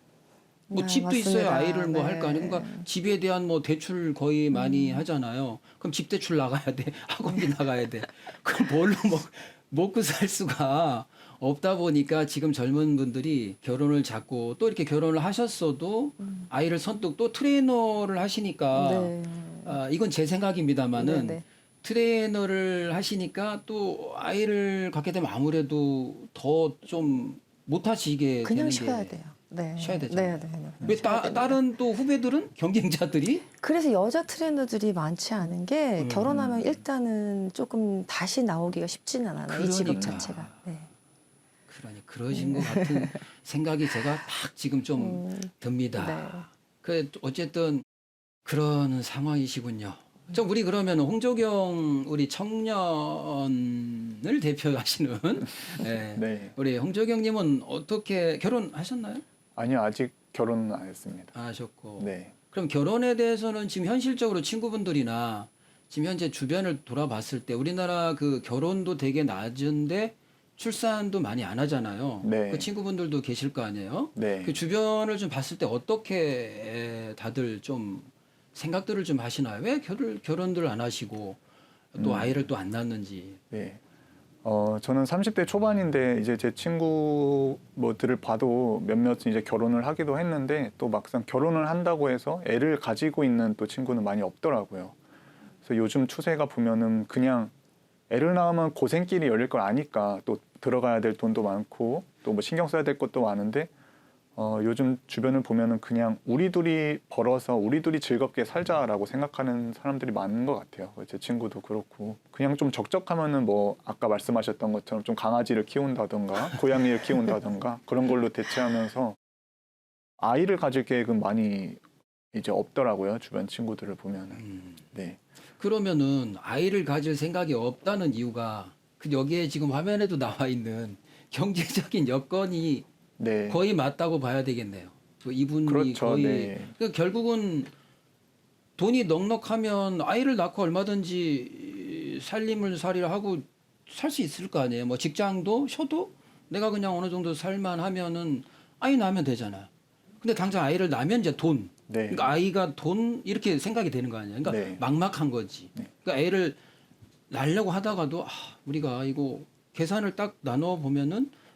뭐 네, 집도 맞습니다. 있어야 아이를 뭐할거 아니에요. 네. 그러니까 집에 대한 뭐 대출 거의 많이 하잖아요. 그럼 집 대출 나가야 돼. 학원비 나가야 돼. 그럼 뭘로 먹, 먹고 살 수가 없다 보니까 지금 젊은 분들이 결혼을 잡고 또 이렇게 결혼을 하셨어도 아이를 선뜻 또 트레이너를 하시니까 네. 아, 이건 제 생각입니다만은 네, 네. 트레이너를 하시니까 또 아이를 갖게 되면 아무래도 더 좀 못하시게 그냥 되는 쉬어야 게 돼요. 네. 쉬어야 되잖아요. 네, 네, 네. 왜 따, 다른 또 후배들은 경쟁자들이 그래서 여자 트레이너들이 많지 않은 게 음. 결혼하면 일단은 조금 다시 나오기가 쉽지는 않아요. 이 직업 그러니까. 자체가. 네. 그러니 그러신 것 같은 생각이 제가 딱 지금 좀 음, 듭니다. 네. 그 어쨌든 그런 상황이시군요. 자, 우리 그러면 홍조경 우리 청년을 대표하시는 예, 네. 우리 홍조경님은 어떻게 결혼하셨나요? 아니요 아직 결혼은 안 했습니다. 안 하셨고. 네. 그럼 결혼에 대해서는 지금 현실적으로 친구분들이나 지금 현재 주변을 돌아봤을 때 우리나라 그 결혼도 되게 낮은데 출산도 많이 안 하잖아요. 네. 그 친구분들도 계실 거 아니에요? 네. 그 주변을 좀 봤을 때 어떻게 다들 좀 생각들을 좀 하시나요? 왜 결혼 결혼들 안 하시고 또 음. 아이를 또 안 낳는지. 네. 어, 저는 30대 초반인데 이제 제 친구 뭐들을 봐도 몇몇 이제 결혼을 하기도 했는데 또 막상 결혼을 한다고 해서 애를 가지고 있는 또 친구는 많이 없더라고요. 그래서 요즘 추세가 보면은 그냥 애를 낳으면 고생길이 열릴 걸 아니까 또 들어가야 될 돈도 많고 또 뭐 신경 써야 될 것도 많은데 어, 요즘 주변을 보면은 그냥 우리 둘이 벌어서 우리 둘이 즐겁게 살자라고 생각하는 사람들이 많은 것 같아요. 제 친구도 그렇고 그냥 좀 적적하면은 뭐 아까 말씀하셨던 것처럼 좀 강아지를 키운다던가 고양이를 키운다던가 그런 걸로 대체하면서 아이를 가질 계획은 많이 이제 없더라고요. 주변 친구들을 보면은 음. 네. 그러면은 아이를 가질 생각이 없다는 이유가 그 여기에 지금 화면에도 나와 있는 경제적인 여건이 네. 거의 맞다고 봐야 되겠네요. 그 이분이 그렇죠. 거의 네. 그러니까 결국은 돈이 넉넉하면 아이를 낳고 얼마든지 살림을 살이를 하고 살 수 있을 거 아니에요. 뭐 직장도 쉬어도 내가 그냥 어느 정도 살만 하면은 아이 낳으면 되잖아요. 근데 당장 아이를 낳으면 이제 돈. 네. 그러니까 아이가 돈 이렇게 생각이 되는 거 아니에요. 그러니까 네. 막막한 거지. 네. 그러니까 애를 낳으려고 하다가도 아, 우리가 이거 계산을 딱 나눠 보면은